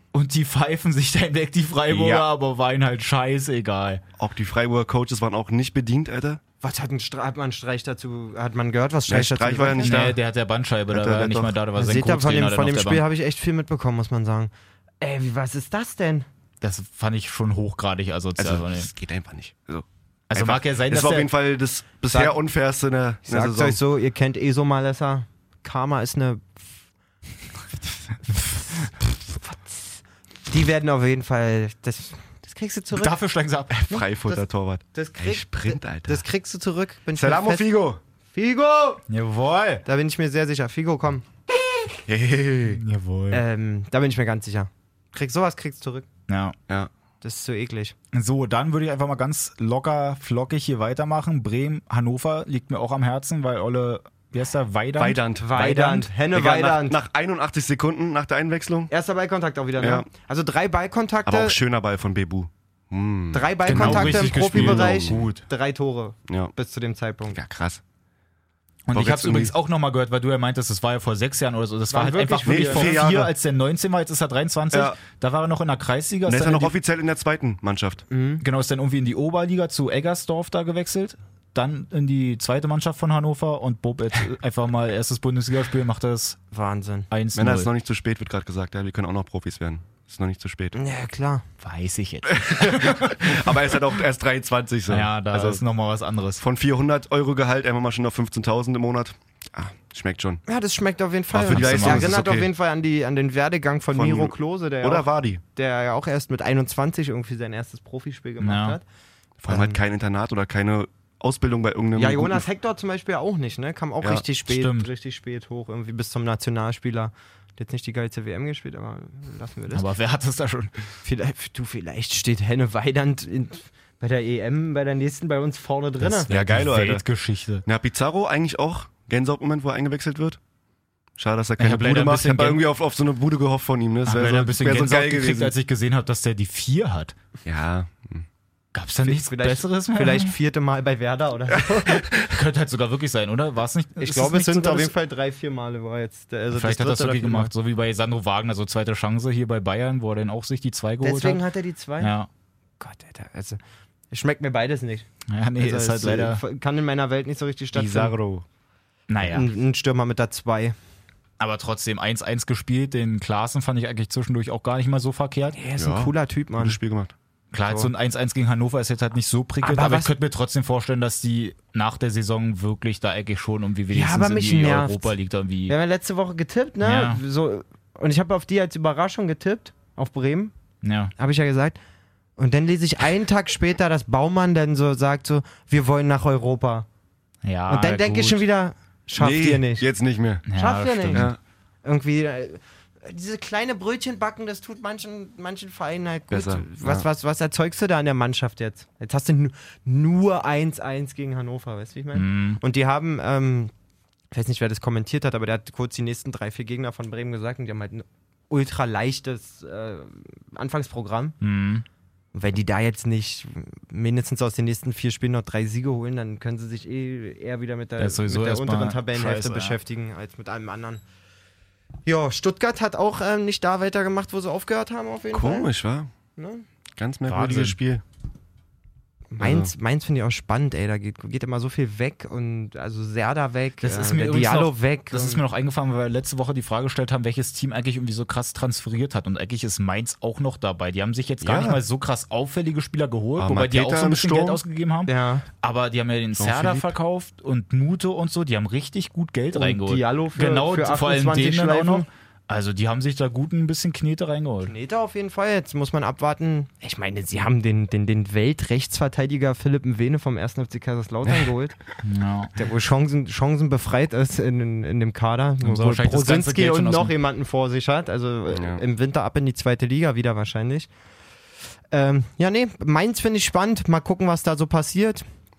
Und die pfeifen sich dann weg, die Freiburger, Ja. aber waren halt scheißegal. Auch die Freiburger Coaches waren auch nicht bedient, Alter. Was hat, ein Stra- hat man Streich dazu? Hat man gehört, was Der Streich dazu Streich war ja gesagt nicht Nee, da. der hat ja Bandscheibe, Hat da er war er doch- nicht mal da, da war hat? sein Seht ihr, von Co-Trainer dem, dann von auf dem der Spiel halt. Bank. habe ich echt viel mitbekommen, muss man sagen. Ey, wie, was ist das denn? Das fand ich schon hochgradig asozial. Also, Also, das geht einfach nicht. Also, also einfach- mag ja sein, das dass war auf der, jeden Fall das bisher Sag- unfairste in der, Ich in der sag's Saison. euch so, ihr kennt eh so Malessa. Karma ist eine. Die werden auf jeden Fall. Das, das kriegst du zurück. dafür schlagen sie ab. Freifutter Torwart. Das, Ey, Sprint, Alter. das kriegst du zurück. Bin ich mir Salamo fest- Figo. Figo! Jawohl. Da bin ich mir sehr sicher. Figo, komm. Hey. Jawohl. Äh. Ähm, da bin ich mir ganz sicher. Krieg sowas, kriegst du zurück. Ja. Ja. Das ist so eklig. So, dann würde ich einfach mal ganz locker, flockig hier weitermachen. Bremen, Hannover liegt mir auch am Herzen, weil Olle, wie heißt der? Weidand. Weidand. Weidand. Henne Digga, Weidand. Nach, nach 81 Sekunden nach der Einwechslung. Erster Ballkontakt auch wieder, ne? Ja. Also drei Ballkontakte, Aber auch schöner Ball von Bebu. Mm. drei Ballkontakte im richtig gespielt. Profibereich, Genau, gut. drei Tore Ja. bis zu dem Zeitpunkt. ja, krass. Und War ich habe es jetzt übrigens irgendwie- auch nochmal gehört, weil du ja meintest, das war ja vor sechs Jahren oder so. Das war, Waren halt wirklich einfach wirklich vier vor vier, Jahre. als der 19 war, jetzt ist er 23. Ja. Da war er noch in der Kreisliga. Und er ist ja dann noch in die, offiziell in der zweiten Mannschaft. genau, ist dann irgendwie in die Oberliga zu Eggersdorf da gewechselt. Dann in die zweite Mannschaft von Hannover und Bob jetzt einfach mal erstes Bundesligaspiel macht das Wahnsinn. 1 Männer, es ist noch nicht zu spät, wird gerade gesagt. Ja, wir können auch noch Profis werden. Es ist noch nicht zu spät. Ja, klar. Weiß ich jetzt. Aber er ist halt auch erst 23. So. Ja, da also ist nochmal was anderes. von 400 Euro Gehalt, einmal mal schon auf 15.000 im Monat. Ah, schmeckt schon. Ja, das schmeckt auf jeden Fall. Aber für die Das Leistung ist es erinnert okay. auf jeden Fall an, die, an den Werdegang von, Von- Miro Klose, der, ja Oder auch, war die? der ja auch erst mit 21 irgendwie sein erstes Profispiel gemacht Ja. hat. Ähm. Vor allem halt kein Internat oder keine Ausbildung bei irgendeinem. Ja, guten- Jonas Hector zum Beispiel auch nicht, ne? Kam auch Ja, richtig spät, stimmt. richtig spät hoch, irgendwie bis zum Nationalspieler. Hat Jetzt nicht die geilste WM gespielt, aber lassen wir das. Aber wer hat das da schon? Vielleicht, du, vielleicht steht Henne Weidand in, bei der EM, bei der nächsten bei uns vorne drin. Das Ja, geil, die Leute. Weltgeschichte. Na, Pizarro eigentlich auch. Gänsehaut-Moment, wo er eingewechselt wird. Schade, dass er Ich keine hab leider Bude ein macht. Ich bisschen habe Gän- irgendwie auf, auf so eine Bude gehofft von ihm. Ne? Das Hab wäre leider so, ein bisschen wär so Gänsehaut geil gekriegt, gewesen. als ich gesehen habe, dass der die 4 hat. ja, Gab's da nichts vielleicht, Besseres mehr? Vielleicht vierte Mal bei Werder oder so. Könnte halt sogar wirklich sein, oder? War es nicht? Ich ist glaube, es nicht sind sogar auf das- jeden Fall drei, vier Male war jetzt. der- Also Vielleicht das hat das dritte oder wirklich vierte gemacht, so wie bei Sandro Wagner, so zweite Chance hier bei Bayern, wo er dann auch sich die 2 Mal. geholt Deswegen hat. hat er die zwei. Ja. Gott, Alter, also schmeckt mir beides nicht. ja, nee, also, ist halt es, leider. äh, Kann in meiner Welt nicht so richtig stattfinden. Naja, Ein, ein Stürmer mit der zwei. aber trotzdem 1-1 gespielt. Den Klaassen fand ich eigentlich zwischendurch auch gar nicht mal so verkehrt. Er ist Ja. ein cooler Typ, Mann. gutes Spiel gemacht. Klar, so ein 1-1 gegen Hannover ist jetzt halt nicht so prickelnd, Aber aber, was- ich könnte mir trotzdem vorstellen, dass die nach der Saison wirklich da eigentlich schon irgendwie wenigstens aber in mich die nervt's. Europa League da irgendwie. Wir haben ja letzte Woche getippt, ne? Ja. So, und ich habe auf die als Überraschung getippt, auf Bremen. Ja. habe ich ja gesagt. Und dann lese ich einen Tag später, dass Baumann dann so sagt, so, wir wollen nach Europa. ja Und dann denke ich schon wieder, schafft nee, ihr nicht. Jetzt nicht mehr. Ah, Ja, Schafft ihr stimmt. nicht. Ja. Irgendwie, äh, diese kleine Brötchen backen, das tut manchen, manchen Vereinen halt gut. Besser, Was, ja. was, was erzeugst du da an der Mannschaft jetzt? Jetzt hast du nu- nur 1-1 gegen Hannover, weißt du, wie ich meine? Mhm. Und die haben, ähm, ich weiß nicht, wer das kommentiert hat, aber der hat kurz die nächsten drei, vier Gegner von Bremen gesagt und die haben halt ein ultra leichtes äh, Anfangsprogramm. Mhm. Und Wenn die da jetzt nicht mindestens aus den nächsten vier Spielen noch drei Siege holen, dann können sie sich eh eher wieder mit der, Ja, ist mit sowieso der erstmal unteren Tabellenhälfte scheiße, ja. beschäftigen als mit allem anderen. Ja, Stuttgart hat auch ähm, nicht da weitergemacht, wo sie aufgehört haben, auf jeden Fall. Komisch, war? Ne? Ganz merkwürdiges Wahnsinn. Spiel. Mainz, Mainz finde ich auch spannend, ey. Da geht, geht immer so viel weg und also Serda weg, Das ist äh, mir der übrigens Diallo noch- weg. Das ist mir noch eingefallen, weil wir letzte Woche die Frage gestellt haben, welches Team eigentlich irgendwie so krass transferiert hat. Und eigentlich ist Mainz auch noch dabei. Die haben sich jetzt gar Ja. nicht mal so krass auffällige Spieler geholt, Ah, wobei die auch Mateta so ein im bisschen Sturm. Geld ausgegeben haben. ja. Aber die haben ja den Serda Jean-Philippe. verkauft und Mute und so. Die haben richtig gut Geld Und reingeholt. Diallo für- genau, für vor allem 28 den dann auch noch. Schleifen. Also die haben sich da gut ein bisschen Knete reingeholt. Meter auf jeden Fall. Jetzt muss man abwarten. Ich meine, sie haben den, den, den Weltrechtsverteidiger Philipp Mwene vom 1. FC Kaiserslautern geholt. Ja. Der wohl Chancen, Chancen befreit ist in, in, in dem Kader. haben sie Wohl wahrscheinlich das ganze Brosinski Geld schon und noch ausgegeben. jemanden vor sich hat. Also äh, Ja. im Winter ab in die zweite Liga wieder wahrscheinlich. Ähm, ja, nee, Mainz finde ich spannend. Mal gucken, was da so passiert.